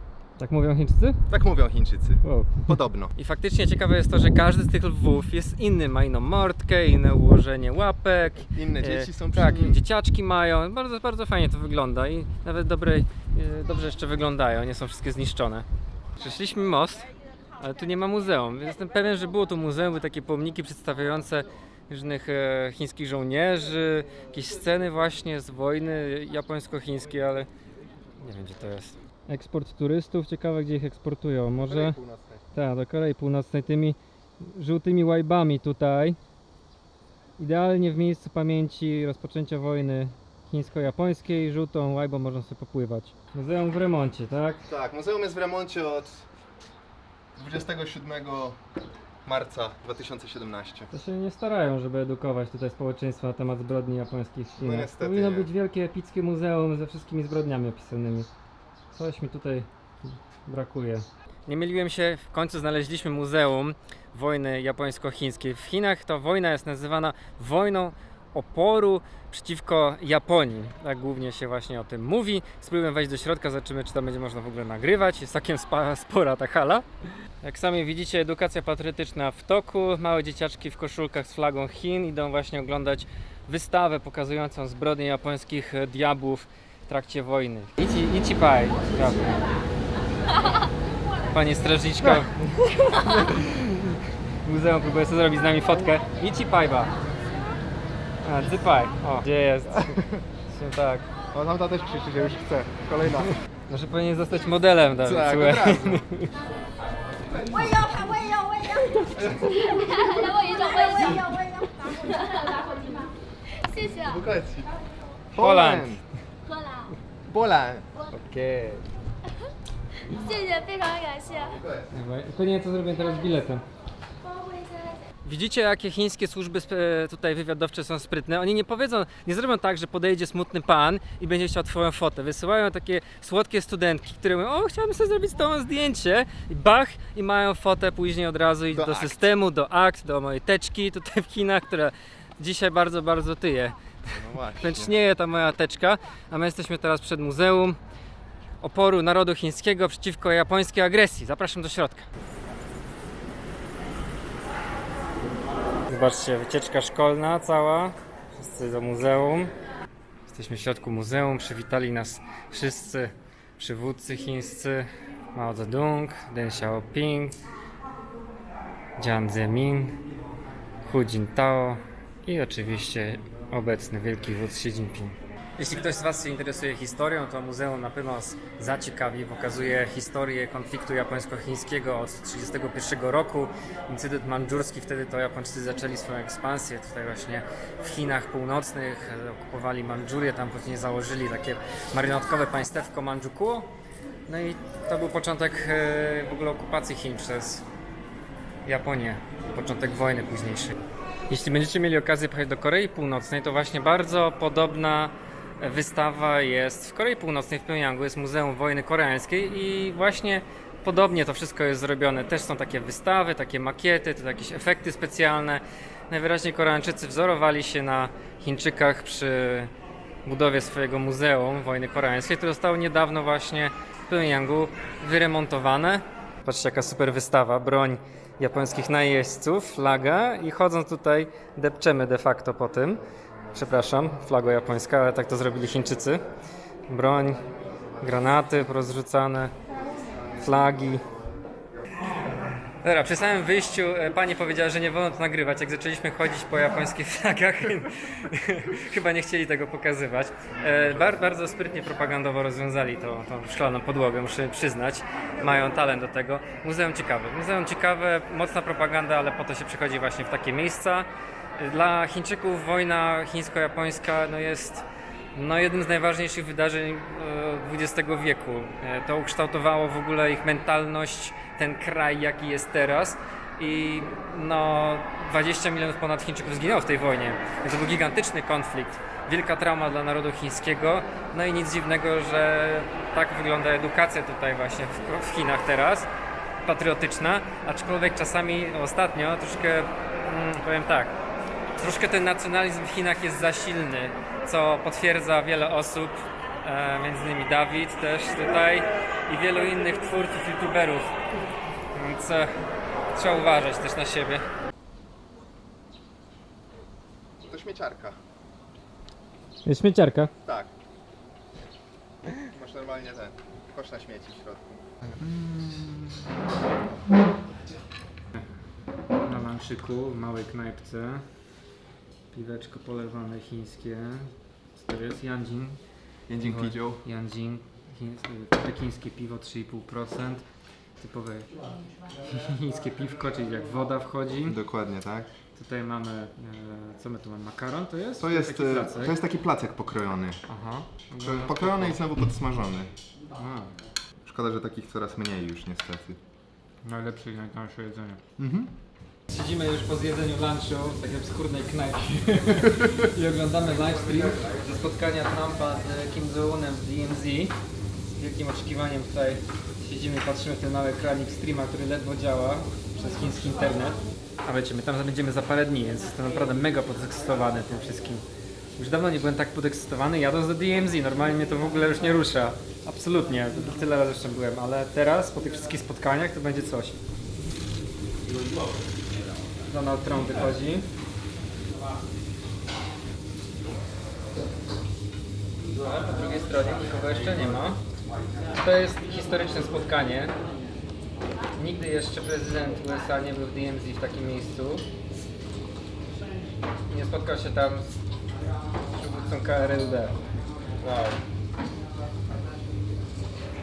Tak mówią Chińczycy? Tak mówią Chińczycy. Wow. Podobno. I faktycznie ciekawe jest to, że każdy z tych lwów jest inny. Ma inną mordkę, inne ułożenie łapek. Inne E, dzieci są przy Tak, nim. dzieciaczki mają. Bardzo, bardzo fajnie to wygląda i nawet dobre, e, dobrze jeszcze wyglądają, nie są wszystkie zniszczone. Przeszliśmy most, ale tu nie ma muzeum. Jestem pewien, że było tu muzeum, były takie pomniki przedstawiające różnych e, chińskich żołnierzy, jakieś sceny właśnie z wojny japońsko-chińskiej, ale nie wiem gdzie to jest. Eksport turystów, ciekawe gdzie ich eksportują. Może... Tak, do Korei Północnej tymi żółtymi łajbami tutaj. Idealnie w miejscu pamięci rozpoczęcia wojny chińsko-japońskiej. Żółtą łajbą można sobie popływać. Muzeum w remoncie, tak? Tak, muzeum jest w remoncie od 27 marca 2017. To się nie starają, żeby edukować tutaj społeczeństwo na temat zbrodni japońskich w Chinach. niestety Powinno nie. być wielkie, epickie muzeum ze wszystkimi zbrodniami opisanymi. Coś mi tutaj brakuje. Nie myliłem się, w końcu znaleźliśmy muzeum wojny japońsko-chińskiej. W Chinach ta wojna jest nazywana wojną oporu przeciwko Japonii. Tak głównie się właśnie o tym mówi. Spróbujemy wejść do środka, zobaczymy czy tam będzie można w ogóle nagrywać. Jest całkiem spa, spora ta hala. Jak sami widzicie, edukacja patriotyczna w toku. Małe dzieciaczki w koszulkach z flagą Chin idą właśnie oglądać wystawę pokazującą zbrodnie japońskich diabłów w trakcie wojny. Ichi, ichi pai. Pani strażniczka muzeum próbuje sobie zrobić z nami fotkę. Ichi pai ba. A, Zypaj. O, gdzie jest? Właśnie tak. O, tamta też krzyczy, że już chce. Kolejna. Może powinien zostać modelem, Dawid, Tak, słuchaj. od razu. 我也要拍，我也要，我也要，来我一张，我也要，我也要，谢谢。Bukleci. Poland. Poland. 荷兰，Poland. Okej. 谢谢，非常感谢。Dobra, Tylko nie wiem, co zrobię teraz z biletem. Widzicie, jakie chińskie służby e, tutaj wywiadowcze są sprytne? Oni nie powiedzą, nie zrobią tak, że podejdzie smutny pan i będzie chciał twoją fotę. Wysyłają takie słodkie studentki, które mówią, o chciałbym sobie zrobić z tobą zdjęcie i bach, i mają fotę później od razu i Do do, systemu, do akt, do mojej teczki tutaj w Chinach, która dzisiaj bardzo, bardzo tyje. No właśnie. Pęcznieje ta moja teczka, a my jesteśmy teraz przed Muzeum Oporu Narodu Chińskiego przeciwko japońskiej agresji. Zapraszam do środka. Zobaczcie, wycieczka szkolna cała. Wszyscy do muzeum. Jesteśmy w środku muzeum. Przywitali nas wszyscy przywódcy chińscy. Mao Zedong, Deng Xiaoping, Jiang Zemin, Hu Jintao i oczywiście obecny wielki wódz Xi Jinping. Jeśli ktoś z Was się interesuje historią, to muzeum na pewno zaciekawi. Pokazuje historię konfliktu japońsko-chińskiego od 1931 roku. Incydent mandżurski, wtedy to Japończycy zaczęli swoją ekspansję tutaj właśnie w Chinach Północnych. e, Okupowali Mandżurię, tam później założyli takie marionetkowe państewko Mandżukuo. No i to był początek e, w ogóle okupacji Chin przez Japonię, początek wojny późniejszej. Jeśli będziecie mieli okazję pojechać do Korei Północnej, to właśnie bardzo podobna wystawa jest w Korei Północnej, w Pjongjangu, jest Muzeum Wojny Koreańskiej i właśnie podobnie to wszystko jest zrobione. Też są takie wystawy, takie makiety, to jakieś efekty specjalne. Najwyraźniej Koreańczycy wzorowali się na Chińczykach przy budowie swojego muzeum wojny koreańskiej, które zostało niedawno właśnie w Pyongyangu wyremontowane. Patrzcie jaka super wystawa, broń japońskich najeźdźców, flaga i chodząc tutaj depczemy de facto po tym. Przepraszam, flaga japońska, ale tak to zrobili Chińczycy. Broń, granaty porozrzucane, flagi. Dobra, przy samym wyjściu e, pani powiedziała, że nie wolno to nagrywać. Jak zaczęliśmy chodzić po japońskich flagach, chyba nie chcieli tego pokazywać. E, Bar, bardzo sprytnie propagandowo rozwiązali tą, tą szklaną podłogę, muszę przyznać. Mają talent do tego. Muzeum ciekawe. Muzeum ciekawe, mocna propaganda, ale po to się przychodzi właśnie w takie miejsca. E, Dla Chińczyków wojna chińsko-japońska no jest no, jednym z najważniejszych wydarzeń e, XX wieku. E, To ukształtowało w ogóle ich mentalność, ten kraj jaki jest teraz. I no, 20 milionów ponad Chińczyków zginęło w tej wojnie. To był gigantyczny konflikt, wielka trauma dla narodu chińskiego. No i nic dziwnego, że tak wygląda edukacja tutaj właśnie w, w Chinach teraz, patriotyczna, aczkolwiek czasami ostatnio troszkę, mm, powiem tak, Troszkę ten nacjonalizm w Chinach jest za silny, co potwierdza wiele osób, e, między innymi Dawid też tutaj i wielu innych twórców, youtuberów. Więc e, trzeba uważać też na siebie. To śmieciarka. Jest śmieciarka. Tak. Masz normalnie ten kosz na śmieci w środku. Na Manszyku, w małej knajpce. Piweczko polewane chińskie. Co to jest? Yanjin. Jędzin Piwo- Pidzią. Yanjin. Chiń- Pekińskie piwo 3,5%. Typowe chińskie piwko, czyli jak woda wchodzi. Dokładnie, tak. Tutaj mamy, e, co my tu mamy, makaron to jest? To Czy jest, taki e, placek? to jest taki placek pokrojony. Aha. Pokrojony i znowu podsmażony. A, Szkoda, że takich coraz mniej już niestety. najlepsze i najtańsze jedzenie. Mhm. Siedzimy już po zjedzeniu lunchu w takiej obskurnej knajpie i oglądamy livestream ze spotkania Trumpa z Kim Jong-unem w DMZ. Z wielkim oczekiwaniem tutaj siedzimy i patrzymy w ten mały ekranik streama, który ledwo działa przez chiński internet. A wiecie, my tam będziemy za parę dni, więc jestem naprawdę mega podekscytowany tym wszystkim. Już dawno nie byłem tak podekscytowany jadąc do DMZ, normalnie mnie to w ogóle już nie rusza. Absolutnie, tyle razy jeszcze byłem, ale teraz po tych wszystkich spotkaniach to będzie coś. Donald Trump wychodzi. A po drugiej stronie nikogo jeszcze nie ma. To jest historyczne spotkanie. Nigdy jeszcze prezydent USA nie był w DMZ w takim miejscu. Nie spotkał się tam z przywódcą KRLD. Wow.